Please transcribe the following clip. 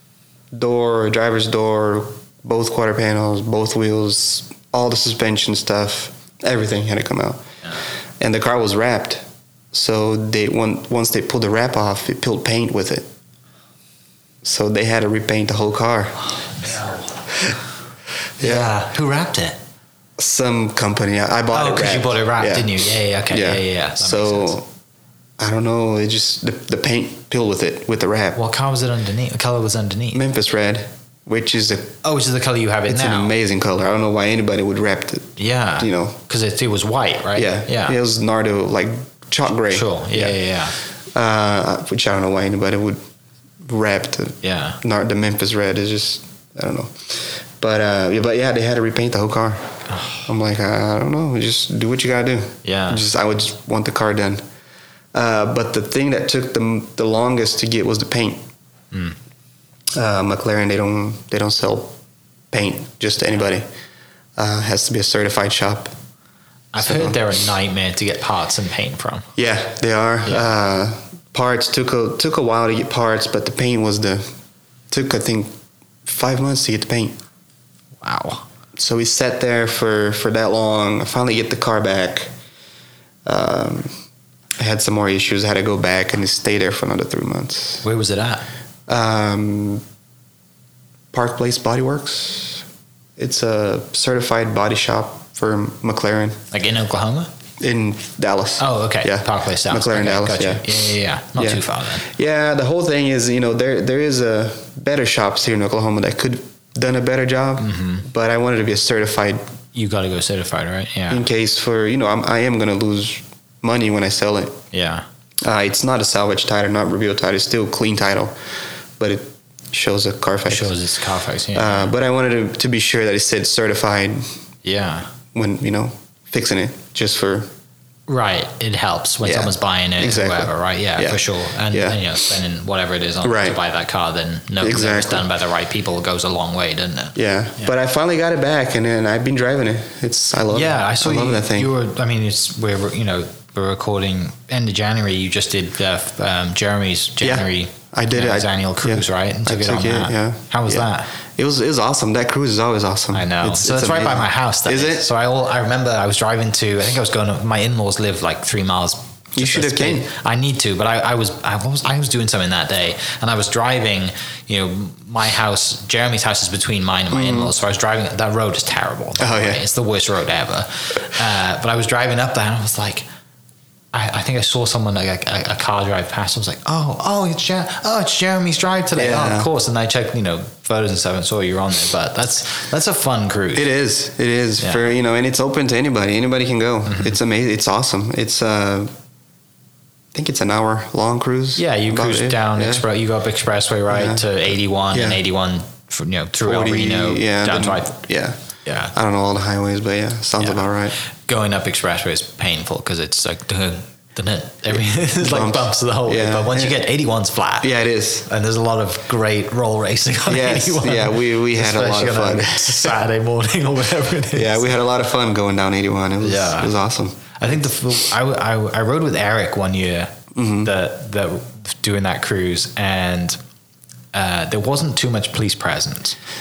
door, driver's door, both quarter panels, both wheels, all the suspension stuff. Everything had to come out. And the car was wrapped. So they on- once they pulled the wrap off, it peeled paint with it. So they had to repaint the whole car. yeah. Who wrapped it? Some company. I, I bought Oh, it. because you wrapped. bought it wrapped, Yeah. didn't you? Yeah. yeah okay. Yeah. Yeah. yeah. That makes sense. So I don't know. It just the, the paint peeled with it with the wrap. what car was it underneath? What color was underneath? Memphis red, which is a Oh, which is the color you have it it's now? an amazing color. I don't know why anybody would wrap it. yeah. You know. because it, it was white, right? Yeah. Yeah. It was Nardo like chalk gray. Sure. Yeah. Yeah. Yeah. Uh, which I don't know why anybody would wrap the Yeah. Nar- the Memphis red. It's just I don't know. But uh, yeah, but yeah, they had to repaint the whole car. I'm like, I, I don't know. Just do what you gotta do. Yeah. Just I would just want the car done. Uh, but the thing that took the the longest to get was the paint. Uh, McLaren they don't they don't sell paint just to anybody. Uh, has to be a certified shop. I've So- heard they're a nightmare to get parts and paint from. Yeah, they are. Uh, parts took a took a while to get parts, but the paint was the took I think five months to get the paint. Wow. so we sat there for for that long. I finally get the car back. Um, I had some more issues. I had to go back and stay there for another three months. Where was it at? Um, Park Place Body Works. It's a certified body shop for McLaren Like in Oklahoma? in Dallas. Oh, okay. Yeah, Park Place Dallas. McLaren okay, Dallas. gotcha. Yeah. yeah, yeah, yeah. Not Yeah. too far then. Yeah, the whole thing is, you know, there there is a better shops here in Oklahoma that could done a better job, but I wanted to be a certified You got to go certified, right? Yeah, in case for you know I'm, I am gonna lose money when I sell it. yeah, Uh, it's not a salvage title, not reveal title. It's still a clean title, but it shows a Carfax. shows it's Carfax. Yeah, Uh, but I wanted to, to be sure that it said certified yeah. when you know fixing it, just for Right, it helps when Yeah, someone's buying it, exactly. or whatever. Right, yeah, Yeah. for sure. And, Yeah. and, you know, spending whatever it is on Right. to buy that car, then no, that it's Exactly. done by the right people goes a long way, doesn't it? yeah. But I finally got it back, and then I've been driving it. It's I love. Yeah, it. I saw love you. that thing. You were. I mean, it's we're you know we're recording end of January. You just did uh, um, Jeremy's January. I did you know, it. his I- annual cruise, yeah. right? And I took it took on it, that. yeah. How was Yeah. that? it was it was awesome. That cruise is always awesome. I know. so it's, right by amazing. my house. that Is it? So I all I remember I was driving to. I think I was going. to My in-laws live like three miles. You just should as have kid. came. I need to, but I, I was I was I was doing something that day, and I was driving. You know, my house, Jeremy's house is between mine and my in-laws, so I was driving. That road is terrible. by the Mm. Oh, yeah. way. it's the worst road ever. Uh, but I was driving up there, and I was like. I, I think I saw someone like a, a, a car drive past. I was like, "Oh, oh, it's Jer- oh, it's Jeremy's drive today." Oh, Yeah. of course. And I checked, you know, photos and stuff, and saw you were on there. But that's that's a fun cruise. It is. It is Yeah. Mm-hmm. for you know, and it's open to anybody. Anybody can go. It's amazing. It's awesome. It's uh, I think it's an hour long cruise. Yeah, you About cruise it. down Yeah. express. You go up expressway right Yeah. to eighty one and Yeah. eighty one, you know, through El 40, Reno yeah, down to then- I- yeah. yeah. I don't know all the highways, but yeah, sounds Yeah. about right. Going up expressway is painful because it's like dun, dun, dun, every it's like Bumps. bumps the whole way. Yeah. But once you get eighty one's flat, Yeah, it is. And there's a lot of great roll racing on Yes, 81. yeah, we- we had a lot especially of on a fun. Saturday morning or whatever it is. Yeah, we had a lot of fun going down 81. It was Yeah. it was awesome. I think the f- I, I, I rode with Eric one year Mm-hmm. that that doing that cruise and uh, there wasn't too much police presence.